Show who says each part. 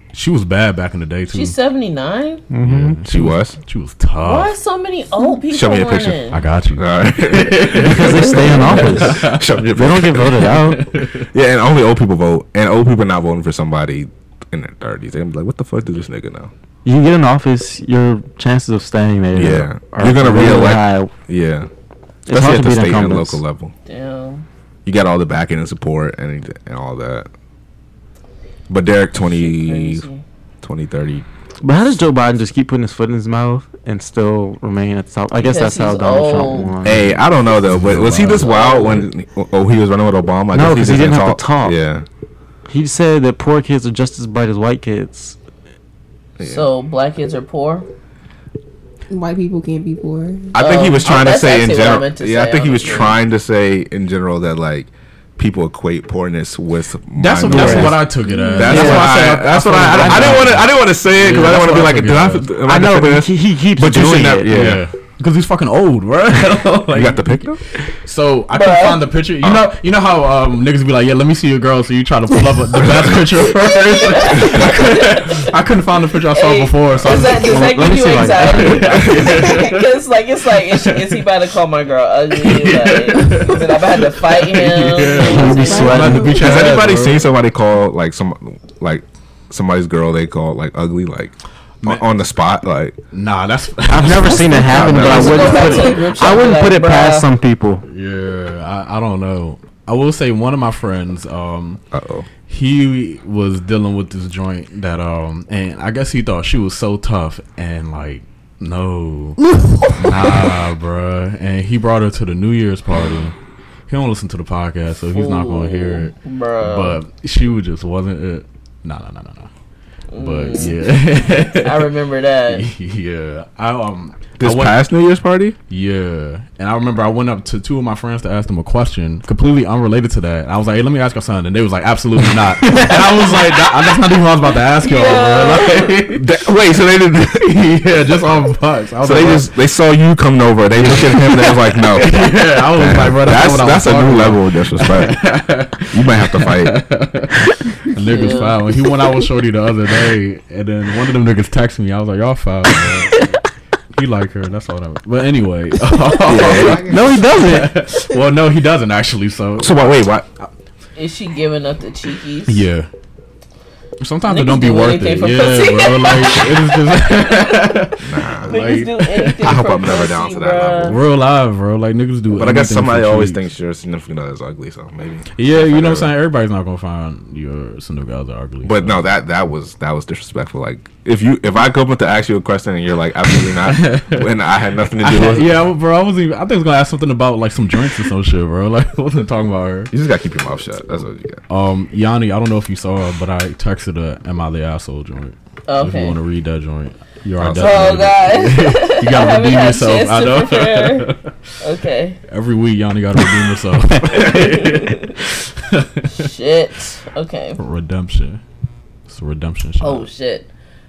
Speaker 1: She was bad back in the day too.
Speaker 2: She's seventy nine.
Speaker 3: Mm-hmm.
Speaker 1: Yeah,
Speaker 4: She was.
Speaker 1: She was tough.
Speaker 2: Why are so many old people
Speaker 4: Show me a picture.
Speaker 1: I
Speaker 2: running?
Speaker 1: got you.
Speaker 4: All right.
Speaker 3: because they stay in office.
Speaker 4: Shut your-
Speaker 3: They don't get voted out.
Speaker 4: Yeah, and only old people vote, and old people not voting for somebody in their thirties. They're gonna be like, "What the fuck does this nigga know?"
Speaker 3: You get in office, your chances of staying there.
Speaker 4: Yeah.
Speaker 3: are
Speaker 4: You're gonna
Speaker 3: really
Speaker 4: re-elect.
Speaker 3: high.
Speaker 4: Yeah,
Speaker 3: It's
Speaker 4: especially
Speaker 3: hard to
Speaker 4: at the
Speaker 3: beat
Speaker 4: state and
Speaker 3: incumbents.
Speaker 4: local level.
Speaker 2: Damn.
Speaker 4: You got all the backing and support and and all that. But Derek, 20,
Speaker 2: Crazy.
Speaker 4: 20 30.
Speaker 3: But how does Joe Biden just keep putting his foot in his mouth and still remain at the top? I guess
Speaker 2: Because
Speaker 3: that's how
Speaker 2: he's
Speaker 3: Donald
Speaker 2: old.
Speaker 3: Trump won.
Speaker 4: Hey, I don't know though. But was he this wild when? Oh, he was running with Obama.
Speaker 3: No,
Speaker 4: I
Speaker 3: 'cause
Speaker 4: guess
Speaker 3: he
Speaker 4: just
Speaker 3: didn't have to talk.
Speaker 4: Yeah,
Speaker 3: He said that poor kids are just as bright as white kids.
Speaker 2: So black kids are poor.
Speaker 5: White people can't be poor.
Speaker 4: I think he
Speaker 2: Oh,
Speaker 4: was
Speaker 2: oh,
Speaker 4: trying to
Speaker 2: that's
Speaker 4: say in
Speaker 2: actually what I
Speaker 4: general.
Speaker 2: meant to
Speaker 4: yeah, I
Speaker 2: say,
Speaker 4: think he was
Speaker 2: honestly.
Speaker 4: trying to say in general that like people equate poorness with
Speaker 1: That's what,
Speaker 4: minorities.
Speaker 1: that's what I took it as.
Speaker 4: That's
Speaker 3: Yeah.
Speaker 4: what I.
Speaker 1: said.
Speaker 4: That's what I. I, I didn't want to. I didn't want to say it because
Speaker 1: Yeah,
Speaker 4: I didn't want to
Speaker 1: that's
Speaker 4: be like.
Speaker 1: what
Speaker 4: Did
Speaker 1: I
Speaker 4: I?
Speaker 1: figured.
Speaker 4: am
Speaker 3: I know,
Speaker 4: defending
Speaker 3: but
Speaker 4: this?
Speaker 3: he, he keeps
Speaker 4: But you
Speaker 3: doing
Speaker 4: should
Speaker 3: it.
Speaker 4: never- yeah.
Speaker 1: Yeah. because he's fucking old, right?
Speaker 4: You got the picture?
Speaker 1: So I couldn't find the picture. You know, you know how um, niggas be like, "Yeah, let me see your girl." So you try to pull up the best picture first. I, couldn't, I couldn't find the picture I saw
Speaker 2: Hey,
Speaker 1: before. So I
Speaker 2: Does
Speaker 1: just-
Speaker 2: that, does that
Speaker 3: Let
Speaker 2: give
Speaker 3: me
Speaker 2: you
Speaker 3: see, like-
Speaker 2: anxiety? Because like it's like is, she, is he about to call my girl ugly? Like, is it about to fight him?
Speaker 1: Yeah.
Speaker 3: Be sweating.
Speaker 1: Beat your
Speaker 4: Has
Speaker 1: ass,
Speaker 4: anybody
Speaker 1: bro.
Speaker 4: seen somebody call like some like somebody's girl they call like ugly like on, on the spot like
Speaker 1: Nah, that's
Speaker 3: I've never seen it happen, but I
Speaker 4: Let's
Speaker 3: wouldn't
Speaker 4: go back
Speaker 2: to the
Speaker 3: put
Speaker 2: group
Speaker 3: it.
Speaker 2: chat
Speaker 3: I wouldn't
Speaker 2: and
Speaker 3: put
Speaker 2: be
Speaker 3: it
Speaker 2: like,
Speaker 3: past
Speaker 2: "Bruh."
Speaker 3: some people.
Speaker 1: yeah. I, I don't know. I will say one of my friends. Um,
Speaker 4: uh oh
Speaker 1: he was dealing with this joint that um and I guess he thought she was so tough and like no nah bruh and he brought her to the New Year's party. He don't listen to the podcast so he's not gonna hear it.
Speaker 2: bro.
Speaker 1: But she was just wasn't it. Nah nah nah nah nah. But yeah.
Speaker 2: I remember that.
Speaker 1: yeah. I um
Speaker 4: this
Speaker 1: I went-
Speaker 4: past New Year's party
Speaker 1: yeah. And I remember I went up to two of my friends to ask them a question completely unrelated to that. And I was like, hey, let me ask your son. And they was like, absolutely not. and I was like, "Nah, that's not even what I was about to ask y'all, bro. Like,
Speaker 4: That- wait so they didn't
Speaker 1: yeah, just on bucks. I was
Speaker 4: so they
Speaker 1: like, "Bruh."
Speaker 4: just they saw you coming over they looked at him and they was like no
Speaker 1: yeah, I was like, bro, that's,
Speaker 4: that's,
Speaker 1: not what
Speaker 4: that's
Speaker 1: I
Speaker 4: a
Speaker 1: was
Speaker 4: new
Speaker 1: talking about.
Speaker 4: level of disrespect you might have to fight
Speaker 1: Niggas
Speaker 2: Yeah.
Speaker 1: foul. He went out with Shorty the other day, and then one of them niggas texted me. I was like, y'all foul. bro." he like her. That's all that. Was. But anyway,
Speaker 3: No, he doesn't.
Speaker 1: well, no, he doesn't actually. So
Speaker 4: so why, wait what
Speaker 2: Is she giving up the cheekies?
Speaker 1: Yeah. Sometimes it
Speaker 2: Niggas
Speaker 1: don't be
Speaker 2: do
Speaker 1: worth
Speaker 2: anything
Speaker 1: it.
Speaker 2: for
Speaker 1: Yeah,
Speaker 2: pussy.
Speaker 1: bro. Like it is just
Speaker 2: Niggas do anything
Speaker 4: I hope
Speaker 2: for
Speaker 4: I'm never down
Speaker 2: pussy,
Speaker 4: to that
Speaker 2: bruh.
Speaker 4: level.
Speaker 1: real live, bro. Like niggas do.
Speaker 4: but I guess
Speaker 1: anything
Speaker 4: somebody
Speaker 1: for
Speaker 4: always
Speaker 1: cheese.
Speaker 4: thinks your significant other is ugly so maybe
Speaker 1: Yeah, you know what I'm saying. Everybody's not gonna find your Snoop guys are ugly.
Speaker 4: But no, that that was that was disrespectful. Like if you if I come up to ask you a question and you're like absolutely not, and I had nothing to do with it,
Speaker 1: yeah, I- bro. I was even. I think I was gonna ask something about like some drinks or some shit, bro. Like I wasn't talking about her.
Speaker 4: you just gotta keep your mouth shut. That's what you got.
Speaker 1: Um, Yanni, I don't know if you saw her, but I texted her "Am I the asshole?" joint. So If you
Speaker 2: Okay.
Speaker 1: want to read that joint, you're
Speaker 4: Oh,
Speaker 1: our
Speaker 2: Oh god.
Speaker 1: You
Speaker 2: I
Speaker 1: gotta
Speaker 2: haven't
Speaker 1: redeem
Speaker 2: had
Speaker 1: yourself.
Speaker 2: chance
Speaker 1: I
Speaker 2: to
Speaker 1: know.
Speaker 2: prepare. okay.
Speaker 1: Every week, Yanni gotta redeem herself.
Speaker 2: Shit. Okay.
Speaker 1: redemption. It's a redemption shot.
Speaker 2: Oh shit.